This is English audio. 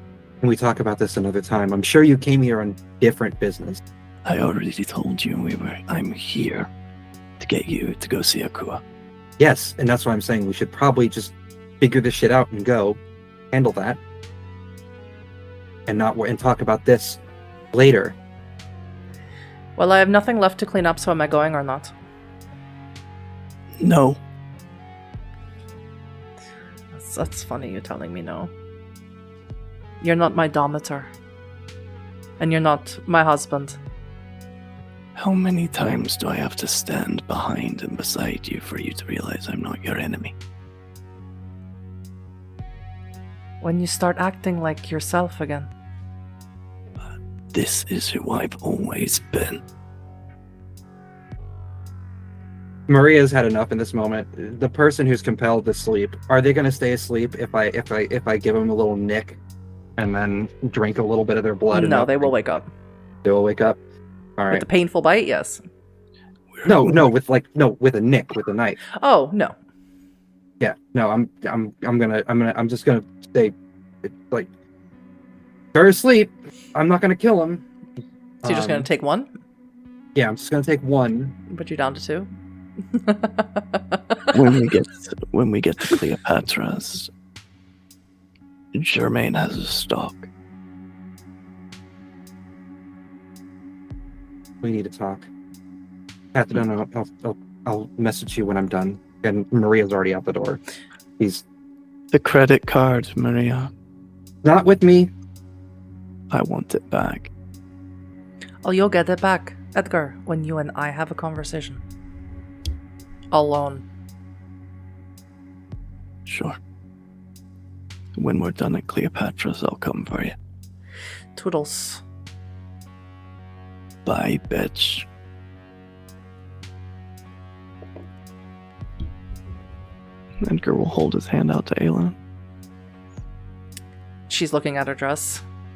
Can we talk about this another time? I'm sure you came here on different business. I already told you we were. I'm here to get you to go see Akua. Yes, and that's why I'm saying we should probably just figure this shit out and go handle that, and not wor- and talk about this later. Well, I have nothing left to clean up, so am I going or not? No, That's, that's funny, you telling me no. You're not my domitor, and you're not my husband. How many times do I have to stand behind and beside you for you to realize I'm not your enemy? When you start acting like yourself again, This is who I've always been. Maria's had enough in this moment. The person who's compelled to sleep, are they going to stay asleep if I if I if I give them a little nick, and then drink a little bit of their blood? no, enough, they will wake up They will wake up. All with right. the painful bite. Yes. We're- No, no, with like no, with a nick, with a knife. Oh no. yeah no i'm i'm i'm gonna i'm gonna i'm just gonna stay like they're asleep i'm not gonna kill him So you're just Um, gonna take one, yeah i'm just gonna take one but you're down to two. When we get when we get to Cleopatra's, Germaine has a stock. we need to talk Catherine, no, no, I'll, I'll i'll message you when i'm done and maria's already out the door he's The credit card, Maria. not with me I want it back. oh, you'll get it back, Edgar, when you and I have a conversation. Alone. Sure. When we're done at Cleopatra's, I'll come for you. Toodles. Bye, bitch. Edgar will hold his hand out to Aelin. She's looking at her dress.